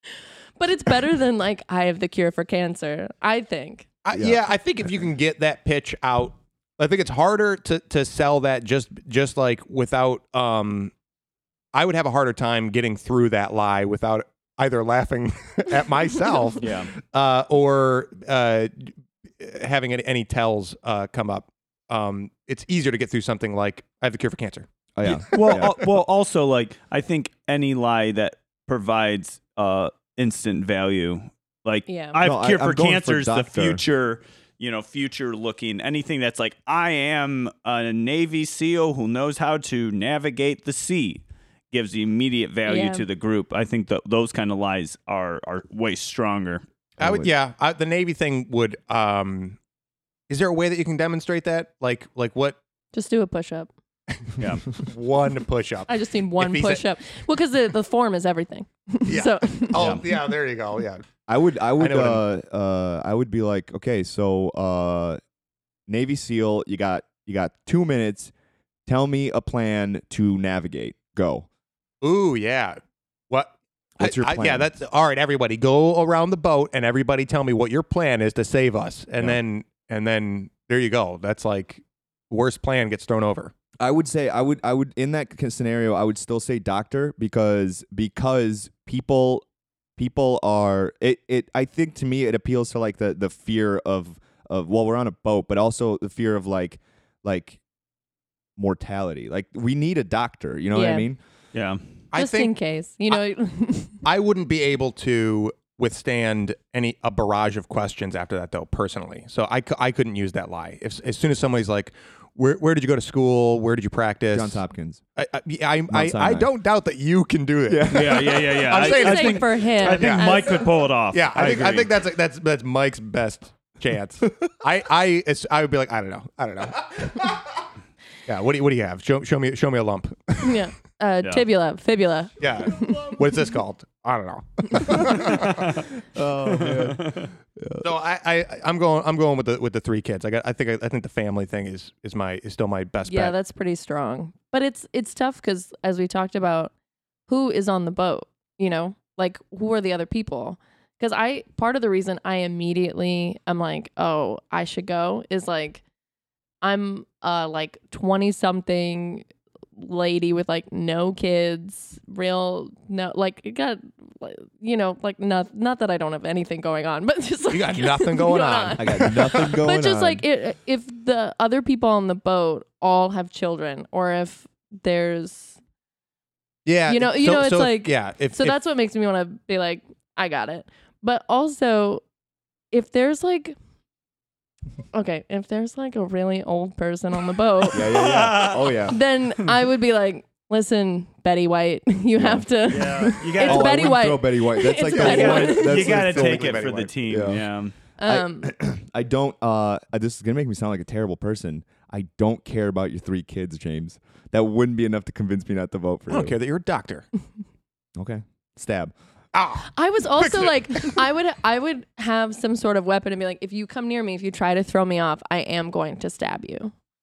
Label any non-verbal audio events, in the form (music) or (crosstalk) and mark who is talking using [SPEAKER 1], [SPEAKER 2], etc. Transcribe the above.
[SPEAKER 1] but it's better than like I have the cure for cancer. I think.
[SPEAKER 2] I, yeah.
[SPEAKER 3] Yeah.
[SPEAKER 2] I think if you can get that pitch out, I think it's harder to to sell that just just like without. um I would have a harder time getting through that lie without either laughing (laughs) at myself (laughs)
[SPEAKER 4] Yeah.
[SPEAKER 2] uh, or uh, having any, any tells uh, come up. Um, it's easier to get through something like I have the cure for cancer.
[SPEAKER 3] Oh, yeah.
[SPEAKER 4] Well,
[SPEAKER 3] Yeah.
[SPEAKER 4] al- well, also like I think any lie that provides uh instant value, like
[SPEAKER 1] Yeah.
[SPEAKER 4] I've
[SPEAKER 3] No, I-
[SPEAKER 4] cure
[SPEAKER 3] I'm
[SPEAKER 4] for
[SPEAKER 3] going for
[SPEAKER 4] cancer is the
[SPEAKER 3] doctor.
[SPEAKER 4] future, you know, future looking anything that's like I am a Navy SEAL who knows how to navigate the sea gives immediate value
[SPEAKER 1] Yeah.
[SPEAKER 4] to the group. I think that those kind of lies are are way stronger.
[SPEAKER 2] I
[SPEAKER 3] I
[SPEAKER 2] would,
[SPEAKER 3] would-
[SPEAKER 2] yeah. I, the Navy thing would. Um, is there a way that you can demonstrate that? Like, like what?
[SPEAKER 1] Just do a push up.
[SPEAKER 4] Yeah.
[SPEAKER 2] One push up.
[SPEAKER 1] (laughs) I just need one
[SPEAKER 2] he said-
[SPEAKER 1] push up. Well, because the, the form is everything.
[SPEAKER 2] Yeah.
[SPEAKER 1] So
[SPEAKER 2] Oh, yeah. There you go. Yeah.
[SPEAKER 3] I would, I would,
[SPEAKER 2] know what I
[SPEAKER 3] uh, uh, I would be like, okay, so, uh, Navy SEAL, you got, you got two minutes. Tell me a plan to navigate. Go.
[SPEAKER 2] Ooh, yeah. What?
[SPEAKER 3] What's your
[SPEAKER 2] I- I- yeah,
[SPEAKER 3] plan?
[SPEAKER 2] that's all right. Everybody, go around the boat, and everybody tell me what your plan is to save us, and
[SPEAKER 3] Yeah.
[SPEAKER 2] then and then there you go. That's like worst plan gets thrown over.
[SPEAKER 3] I would say I would I would in that c- scenario I would still say doctor because because people people are it it I think to me it appeals to like the the fear of of well we're on a boat but also the fear of like like mortality like we need a doctor you know what
[SPEAKER 1] Yeah.
[SPEAKER 3] I mean
[SPEAKER 4] Yeah.
[SPEAKER 2] I
[SPEAKER 1] just in
[SPEAKER 2] think
[SPEAKER 1] case, you know, (laughs)
[SPEAKER 2] I wouldn't be able to withstand any a barrage of questions after that though personally. So I, cou- I couldn't use that lie. If as soon as somebody's like, where where did you go to school? Where did you practice?
[SPEAKER 3] Johns Hopkins
[SPEAKER 2] I I, I, I, I
[SPEAKER 3] Sinai.
[SPEAKER 2] don't doubt that you can do it. (laughs)
[SPEAKER 4] Yeah, yeah, yeah, yeah.
[SPEAKER 2] I'm
[SPEAKER 4] I-
[SPEAKER 2] saying
[SPEAKER 4] I
[SPEAKER 1] Same
[SPEAKER 4] think-
[SPEAKER 1] for him.
[SPEAKER 4] I think
[SPEAKER 1] as-
[SPEAKER 4] Mike could pull it off.
[SPEAKER 2] Yeah, I, think I
[SPEAKER 4] agree.
[SPEAKER 2] think that's that's that's Mike's best (laughs) chance. I I it's- I would be like I don't know, I don't know. (laughs) yeah, what do you, what do you have? Show show me show me a lump.
[SPEAKER 1] yeah. Uh,
[SPEAKER 4] Yeah.
[SPEAKER 1] Tibula, fibula.
[SPEAKER 2] (laughs) yeah, what's this called? I don't know. (laughs) Oh, So I, I I'm going I'm going with the with the three kids. I got I think I, think the family thing is is my is still my best
[SPEAKER 1] Yeah,
[SPEAKER 2] bet.
[SPEAKER 1] that's pretty strong. But it's it's tough because as we talked about, who is on the boat? You know, like who are the other people? Because I part of the reason I immediately am like, oh, I should go is like, I'm uh like twenty something lady with like no kids, real no like you got like, you know like not not that I don't have anything going on, but (laughs) just like
[SPEAKER 2] You got nothing
[SPEAKER 1] (laughs)
[SPEAKER 2] going on.
[SPEAKER 3] I got nothing going
[SPEAKER 1] but just
[SPEAKER 3] on.
[SPEAKER 1] like i if the other people on the boat all have children or if there's
[SPEAKER 2] yeah,
[SPEAKER 1] you know- you know, it's
[SPEAKER 2] if-
[SPEAKER 1] like-
[SPEAKER 2] yeah. If,
[SPEAKER 1] so
[SPEAKER 2] if- (laughs)
[SPEAKER 1] that's what makes me want to be like i got it but also if there's like okay if there's like a really old person on the boat
[SPEAKER 3] (laughs) yeah yeah
[SPEAKER 2] (laughs)
[SPEAKER 3] yeah oh yeah
[SPEAKER 1] then i would be like listen betty white (laughs) you have to (laughs)
[SPEAKER 4] Yeah, you
[SPEAKER 1] It's
[SPEAKER 3] oh, I
[SPEAKER 1] Betty
[SPEAKER 3] wouldn't
[SPEAKER 1] White.
[SPEAKER 3] Throw Betty White that's
[SPEAKER 1] (laughs) It's
[SPEAKER 3] like the
[SPEAKER 1] Betty
[SPEAKER 3] one
[SPEAKER 1] White.
[SPEAKER 3] that's
[SPEAKER 4] you
[SPEAKER 3] like
[SPEAKER 4] gotta
[SPEAKER 3] the
[SPEAKER 4] take
[SPEAKER 2] only
[SPEAKER 4] it
[SPEAKER 2] way
[SPEAKER 4] for
[SPEAKER 2] to
[SPEAKER 4] the
[SPEAKER 2] work.
[SPEAKER 4] team.
[SPEAKER 3] Yeah.
[SPEAKER 4] Yeah.
[SPEAKER 1] um
[SPEAKER 3] I don't. Uh, uh, this is gonna make me sound like a terrible person. I don't care about your three kids, James. That wouldn't be enough to convince me not to vote for
[SPEAKER 2] I
[SPEAKER 3] you.
[SPEAKER 2] don't care that you're a doctor.
[SPEAKER 3] Okay. Stab.
[SPEAKER 2] Ah,
[SPEAKER 1] I
[SPEAKER 3] (laughs)
[SPEAKER 1] was also
[SPEAKER 2] it.
[SPEAKER 1] like, I would, I would have some sort of weapon and be like, if you come near me, if you try to throw me off, I am going to stab you.